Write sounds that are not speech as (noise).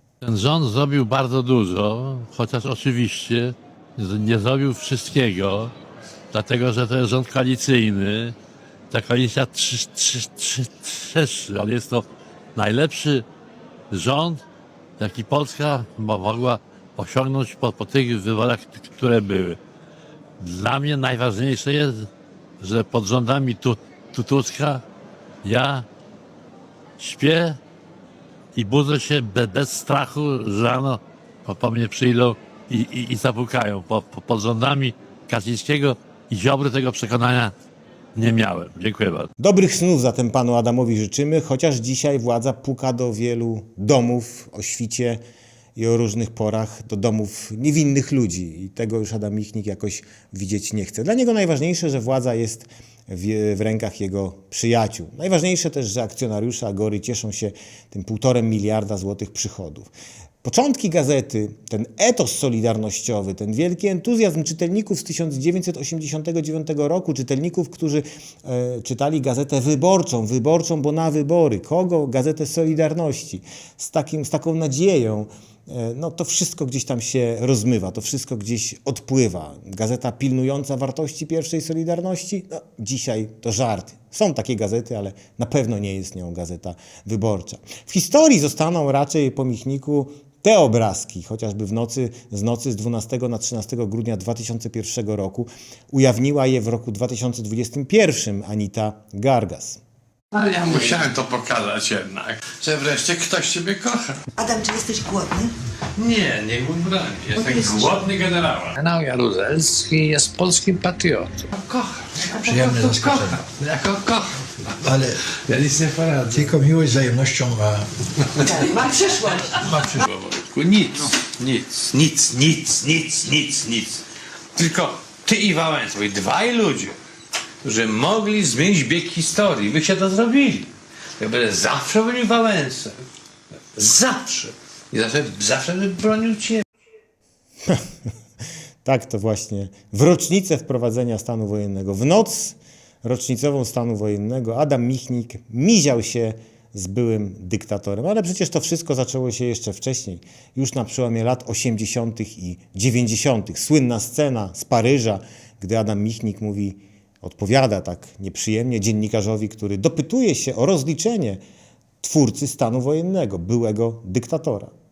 Ten rząd zrobił bardzo dużo, chociaż oczywiście nie zrobił wszystkiego, dlatego że to jest rząd koalicyjny. Ta koalicja trzy, ale jest to najlepszy rząd, jaki Polska mo- mogła osiągnąć po, po tych wyborach, które były. Dla mnie najważniejsze jest, że pod rządami tu, tu ja śpię i budzę się be, bez strachu, że rano po, po mnie przyjdą i, i, i zapukają. Po, po, pod rządami Kaczyńskiego i Ziobry tego przekonania nie miałem. Dziękuję bardzo. Dobrych snów zatem panu Adamowi życzymy, chociaż dzisiaj władza puka do wielu domów o świcie i o różnych porach, do domów niewinnych ludzi i tego już Adam Michnik jakoś widzieć nie chce. Dla niego najważniejsze, że władza jest w, w rękach jego przyjaciół. Najważniejsze też, że akcjonariusze Agory cieszą się tym półtorem miliarda złotych przychodów. Początki gazety, ten etos solidarnościowy, ten wielki entuzjazm czytelników z 1989 roku, czytelników, którzy e, czytali gazetę wyborczą, wyborczą, bo na wybory. Kogo? Gazetę Solidarności. Z, takim, z taką nadzieją, no to wszystko gdzieś tam się rozmywa, to wszystko gdzieś odpływa. Gazeta pilnująca wartości pierwszej Solidarności, no dzisiaj to żart. Są takie gazety, ale na pewno nie jest nią gazeta wyborcza. W historii zostaną raczej po Michniku te obrazki, chociażby w nocy, z nocy z 12 na 13 grudnia 2001 roku, ujawniła je w roku 2021 Anita Gargas. Ale ja musiałem to pokazać jednak, że wreszcie ktoś ciebie kocha. Adam, czy jesteś głodny? Nie, nie głodny. Jestem jesteś- głodny generała. Generał Jaruzelski jest polskim patriotą. Kocham. Ja Przyjemne prostu zaskoczenie. kocham. Ja go kocham. Ale Ja nic nie poradzę. tylko miłość z wzajemnością ma, Ma przyszłość. ma przy... Wojtku, Nic, nic, nic, nic, nic, nic, nic. Tylko ty i Wałęsa, i dwaj ludzie, którzy mogli zmienić bieg historii, byście to zrobili. Jakby zawsze byli Wałęsem. Zawsze. I zawsze, zawsze bronił ciebie. (laughs) Tak to właśnie w rocznicę wprowadzenia stanu wojennego, w noc rocznicową stanu wojennego, Adam Michnik miział się z byłym dyktatorem. Ale przecież to wszystko zaczęło się jeszcze wcześniej, już na przełomie lat 80. i 90. Słynna scena z Paryża, gdy Adam Michnik mówi, odpowiada tak nieprzyjemnie dziennikarzowi, który dopytuje się o rozliczenie twórcy stanu wojennego, byłego dyktatora.